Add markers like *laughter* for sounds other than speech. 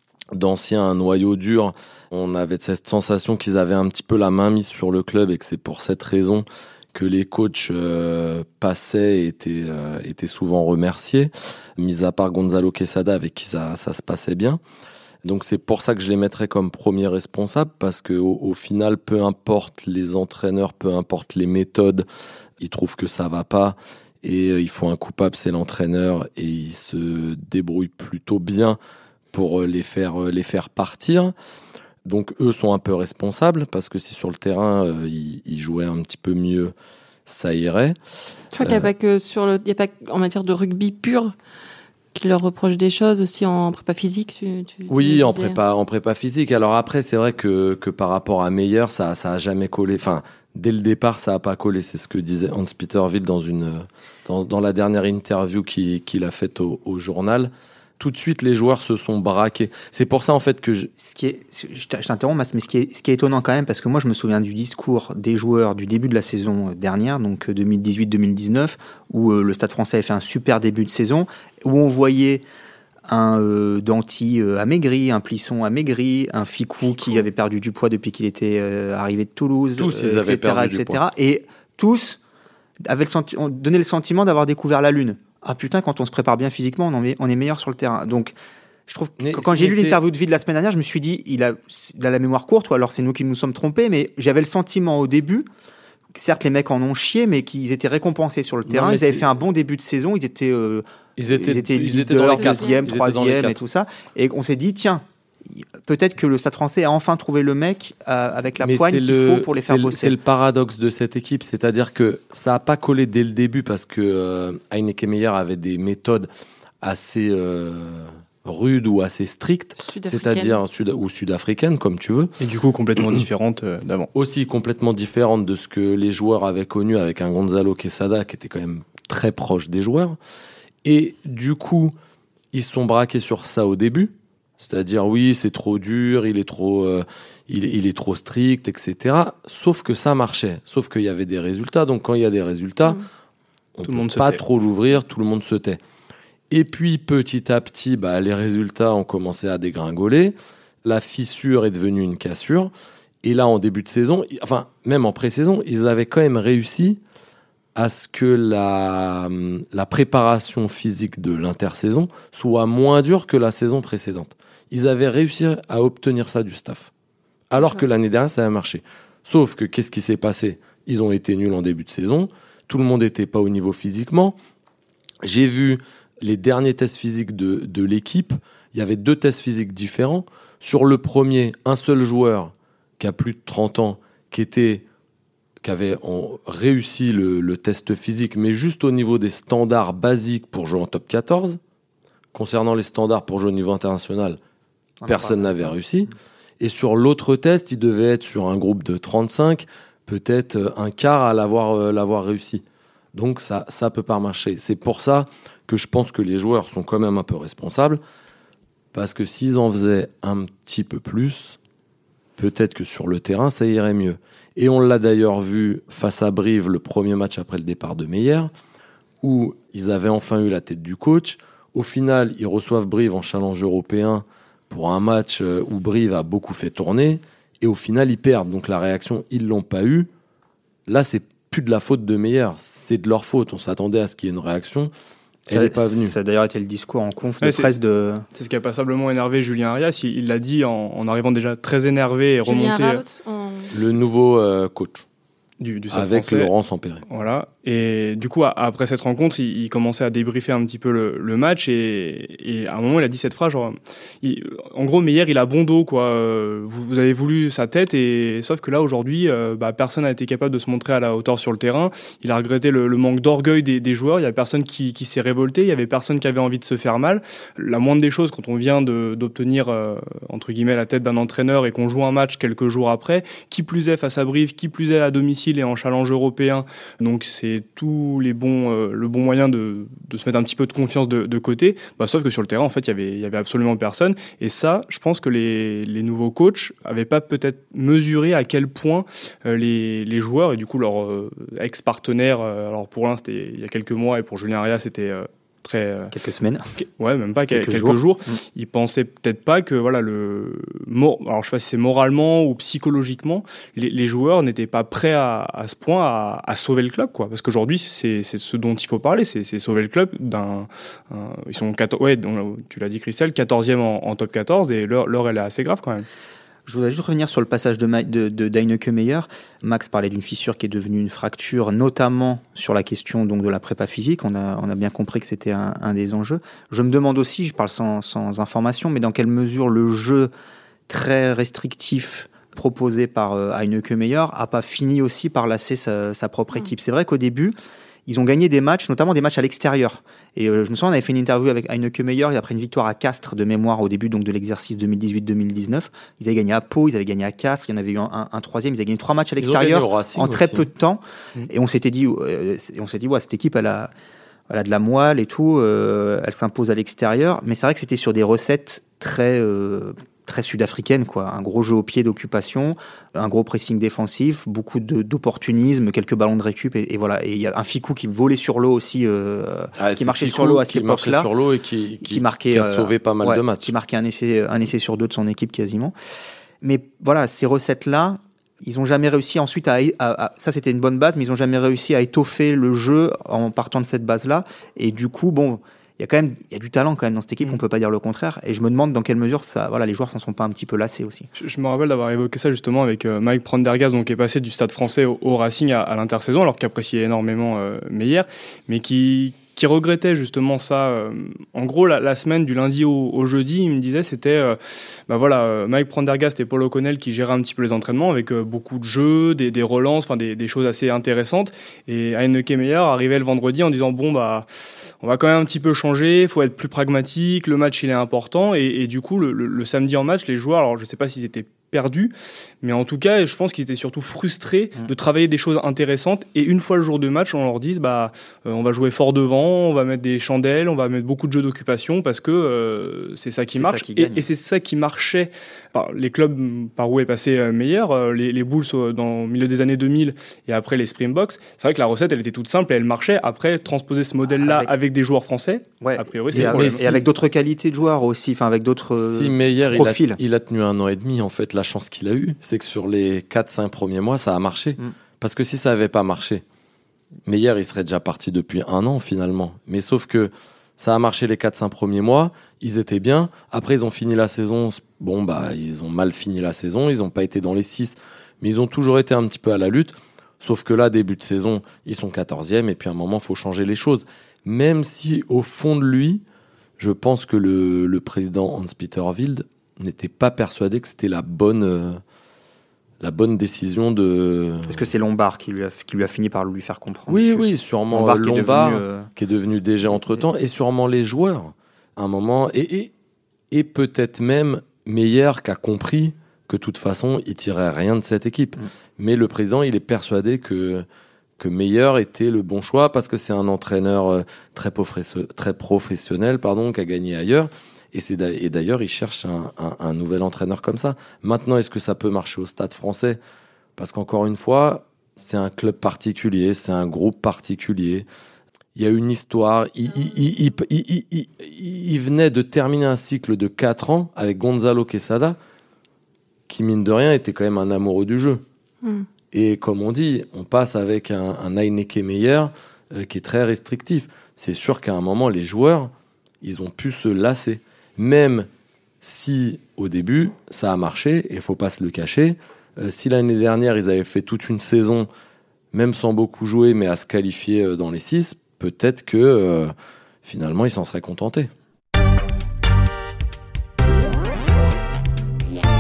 d'anciens, un noyau dur, on avait cette sensation qu'ils avaient un petit peu la main mise sur le club et que c'est pour cette raison que les coachs euh, passaient étaient, euh, étaient souvent remerciés, mis à part Gonzalo Quesada avec qui ça, ça se passait bien. Donc c'est pour ça que je les mettrais comme premier responsable parce que au, final, peu importe les entraîneurs, peu importe les méthodes, ils trouvent que ça va pas et euh, il faut un coupable, c'est l'entraîneur et il se débrouille plutôt bien pour les faire les faire partir. Donc eux sont un peu responsables parce que si sur le terrain euh, ils, jouaient un petit peu mieux, ça irait. Tu vois qu'il n'y a pas que sur le, y a pas en matière de rugby pur qui leur reproche des choses aussi en prépa physique. oui, en prépa, en prépa physique. Alors après, c'est vrai que, que par rapport à Meyer, ça, ça a jamais collé. Enfin, dès le départ, ça a pas collé. C'est ce que disait Hans Peterville dans une dans, dans la dernière interview qu'il a faite au, au journal tout de suite les joueurs se sont braqués. C'est pour ça en fait que je... ce qui est, je t'interromps, mais ce qui, est, ce qui est étonnant quand même, parce que moi je me souviens du discours des joueurs du début de la saison dernière, donc 2018-2019, euh, où euh, le Stade Français avait fait un super début de saison, où on voyait un euh, Danti amaigri, un Plisson amaigri, un Ficou, qui avait perdu du poids depuis qu'il était arrivé de Toulouse, tous ils avaient perdu du poids. et tous avaient le donné le sentiment d'avoir découvert la lune ah putain, quand on se prépare bien physiquement, on, on est meilleur sur le terrain. Donc, je trouve que quand j'ai lu l'interview de vie de la semaine dernière, je me suis dit, il a, la mémoire courte, ou alors c'est nous qui nous sommes trompés, mais j'avais le sentiment au début, certes les mecs en ont chié, mais qu'ils étaient récompensés sur le terrain. ils avaient fait un bon début de saison, ils étaient, euh, ils étaient, ils étaient, ils étaient leader, deuxième, troisième et tout ça. Et on s'est dit, tiens, peut-être que le Stade français a enfin trouvé le mec euh, avec la poigne qu'il faut pour les faire bosser. C'est le paradoxe de cette équipe, c'est-à-dire que ça n'a pas collé dès le début parce que euh, Heineken Meyer avait des méthodes assez euh, rudes ou assez strictes, c'est-à-dire sud ou sud-africaines comme tu veux. Et du coup complètement différentes d'avant. *clears throat* Aussi complètement différentes de ce que les joueurs avaient connu avec un Gonzalo Quesada qui était quand même très proche des joueurs. Et du coup, ils se sont braqués sur ça au début c'est-à-dire, oui, c'est trop dur, il est trop, euh, il, il, est trop strict, etc. Sauf que ça marchait. Sauf qu'il y avait des résultats. Donc, quand il y a des résultats, mmh. on tout ne peut pas trop l'ouvrir, tout le monde se tait. Et puis, petit à petit, bah, les résultats ont commencé à dégringoler. La fissure est devenue une cassure. Et là, en début de saison, enfin, même en pré-saison, ils avaient quand même réussi à ce que la, la préparation physique de l'intersaison soit moins dure que la saison précédente. Ils avaient réussi à obtenir ça du staff. Alors que l'année dernière, ça a marché. Sauf que qu'est-ce qui s'est passé? Ils ont été nuls en début de saison. Tout le monde n'était pas au niveau physiquement. J'ai vu les derniers tests physiques de, de l'équipe. Il y avait deux tests physiques différents. Sur le premier, un seul joueur qui a plus de 30 ans, qui était qui avait réussi le, test physique, mais juste au niveau des standards basiques pour jouer en top 14. Concernant les standards pour jouer au niveau international, personne n'avait réussi. Et sur l'autre test, il devait être sur un groupe de 35, peut-être euh, un quart à l'avoir euh, réussi. Donc ça ça peut pas marcher. C'est pour ça que je pense que les joueurs sont quand même un peu responsables parce que s'ils en faisaient un petit peu plus, peut-être que sur le terrain ça irait mieux. Et on l'a d'ailleurs vu face à Brive le premier match après le départ de Meyer où ils avaient enfin eu la tête du coach. Au final, ils reçoivent Brive en challenge européen pour un match euh, où Brive a beaucoup fait tourner, et au final, ils perdent. Donc la réaction, ils l'ont pas eu. Là, c'est plus de la faute de Meyer, c'est de leur faute. On s'attendait à ce qu'il y ait une réaction. Elle n'est pas venue. Ça a d'ailleurs été le discours en conf de presse de. C'est ce qui a passablement énervé Julien Arias. Il l'a dit en, arrivant déjà très énervé et remonté. Le nouveau euh, coach du, du Avec Laurent Sampéré. Voilà. Et du coup, après cette rencontre, il, commençait à débriefer un petit peu le, match et, à un moment, il a dit cette phrase en gros, Meyer, il a bon dos, quoi. Euh, vous, avez voulu sa tête et sauf que là, aujourd'hui, euh, bah, personne n'a été capable de se montrer à la hauteur sur le terrain. Il a regretté le, manque d'orgueil des, joueurs. Il y a personne qui, s'est révolté. Il y avait personne qui avait envie de se faire mal. La moindre des choses, quand on vient d'obtenir euh, entre guillemets la tête d'un entraîneur et qu'on joue un match quelques jours après, qui plus est face à Brive, qui plus est à domicile et en challenge européen. Donc c'est tous les bons, euh, le bon moyen de, se mettre un petit peu de confiance de, côté. Bah, sauf que sur le terrain, en fait, il y avait, y avait absolument personne. Et ça, je pense que les, nouveaux coachs n'avaient pas peut-être mesuré à quel point euh, les, joueurs et du coup leurs euh, ex-partenaires, alors pour l'un c'était il y a quelques mois et pour Julien Aria c'était euh, quelques semaines. Ouais, même pas quelques, jours. Mm. Ils pensaient peut-être pas que voilà le alors je sais pas si c'est moralement ou psychologiquement, les, joueurs n'étaient pas prêts à, ce point à, sauver le club quoi. Parce qu'aujourd'hui c'est ce dont il faut parler, c'est sauver le club d'un ils sont 14, ouais, tu l'as dit Christelle, 14e en, en top 14 et l'heure elle est assez grave quand même. Je voudrais juste revenir sur le passage de, de, de Deineke Meyer. Max parlait d'une fissure qui est devenue une fracture, notamment sur la question donc de la prépa physique. On a, on a bien compris que c'était un, un, des enjeux. Je me demande aussi, je parle sans, sans information, mais dans quelle mesure le jeu très restrictif proposé par euh, Heineke Meyer a pas fini aussi par lasser sa, sa propre mm. équipe. C'est vrai qu'au début, ils ont gagné des matchs, notamment des matchs à l'extérieur. Et euh, je me souviens, on avait fait une interview avec Heineke Meyer après une victoire à Castres de mémoire au début donc de l'exercice 2018-2019. Ils avaient gagné à Pau, ils avaient gagné à Castres, il y en avait eu un, troisième, ils avaient gagné trois matchs à l'extérieur en très peu de temps. Mm. Et on s'était dit, euh, on s'est dit, ouais, cette équipe, elle a, elle a de la moelle et tout, euh, elle s'impose à l'extérieur. Mais c'est vrai que c'était sur des recettes très très sud-africaine, quoi. Un gros jeu au pied d'occupation, un gros pressing défensif, beaucoup d'opportunisme, quelques ballons de récup, et, voilà. Et il y a un Ficou qui volait sur l'eau aussi, euh, ah, qui marchait sur l'eau à cette époque-là. sur l'eau et qui, qui, marquait, a sauvé pas mal de matchs. Qui marquait un essai, un essai sur deux de son équipe quasiment. Mais voilà, ces recettes-là, ils ont jamais réussi ensuite à, à, ça c'était une bonne base mais ils ont jamais réussi à étoffer le jeu en partant de cette base là et du coup bon il y a quand même il y a du talent quand même dans cette équipe, on mm. on peut pas dire le contraire. Et je me demande dans quelle mesure ça, voilà, les joueurs s'en sont pas un petit peu lassés aussi. Je, me rappelle d'avoir évoqué ça justement avec euh, Mike Prendergast, donc qui est passé du Stade Français au, Racing à, l'intersaison, alors qu'il appréciait énormément euh, Meyer, mais qui qui regrettait justement ça. Euh, en gros, la, semaine du lundi au, jeudi, il me disait c'était, euh, bah voilà, euh, Mike Prendergast et Paul O'Connell qui géraient un petit peu les entraînements avec beaucoup de jeux, des, des relances, enfin des, des, choses assez intéressantes. Et Heineke Meyer arrivait le vendredi en disant bon bah, on va quand même un petit peu changer, faut être plus pragmatique, le match il est important. Et, et du coup, le, le, samedi en match, les joueurs, alors je sais pas s'ils étaient perdu. Mais en tout cas, je pense qu'ils étaient surtout frustrés mm. de travailler des choses intéressantes. Et une fois le jour de match, on leur dit bah, euh, on va jouer fort devant, on va mettre des chandelles, on va mettre beaucoup de jeux d'occupation parce que euh, c'est ça qui marche. et, c'est ça qui marchait. Les clubs par où est passé euh, meilleur, les, les, Bulls dans le milieu des années 2000 et après les Springboks, c'est vrai que la recette, elle était toute simple et elle marchait. Après, transposer ce modèle-là avec... des joueurs français, ouais. a priori, c'est et, et avec d'autres qualités de joueurs aussi, enfin avec d'autres si Meyer, profils. Il a, il a tenu un an et demi en fait la chance qu'il a eue, c'est que sur les 4-5 premiers mois, ça a marché. Mm. Parce que si ça n'avait pas marché, Meyer, il serait déjà parti depuis un an finalement. Mais sauf que ça a marché les 4-5 premiers mois, ils étaient bien. Après, ils ont fini la saison. Bon, bah, ils ont mal fini la saison. Ils n'ont pas été dans les 6, mais ils ont toujours été un petit peu à la lutte. Sauf que là, début de saison, ils sont 14e. Et puis à un moment, il faut changer les choses. Même si, au fond de lui, je pense que le, président Hans-Peter Wild n'était pas persuadé que c'était la bonne. Euh, la bonne décision de. Est-ce que c'est Lombard qui lui, a, qui lui a fini par lui faire comprendre Oui, oui, sûrement Lombard, euh, qui, est devenu, DG entre temps, et sûrement les joueurs, à un moment, et, et, peut-être même Meilleur qui a compris que de toute façon, il tirait rien de cette équipe. Mm. Mais le président, il est persuadé que, que Meilleur était le bon choix parce que c'est un entraîneur euh, très, très professionnel pardon, qui a gagné ailleurs. Et, d'ailleurs, il cherche un, nouvel entraîneur comme ça. Maintenant, est-ce que ça peut marcher au stade français? Parce qu'encore une fois, c'est un club particulier, c'est un groupe particulier. Il y a une histoire. Il, il, venait de terminer un cycle de 4 ans avec Gonzalo Quesada, qui, mine de rien, était quand même un amoureux du jeu. Hmm. Et comme on dit, on passe avec un, un Heineken meilleur euh, qui est très restrictif. C'est sûr qu'à un moment, les joueurs, ils ont pu se lasser même si au début ça a marché, et il faut pas se le cacher. Euh, si l'année dernière ils avaient fait toute une saison, même sans beaucoup jouer, mais à se qualifier euh, dans les six, peut-être que euh, finalement ils s'en seraient contentés.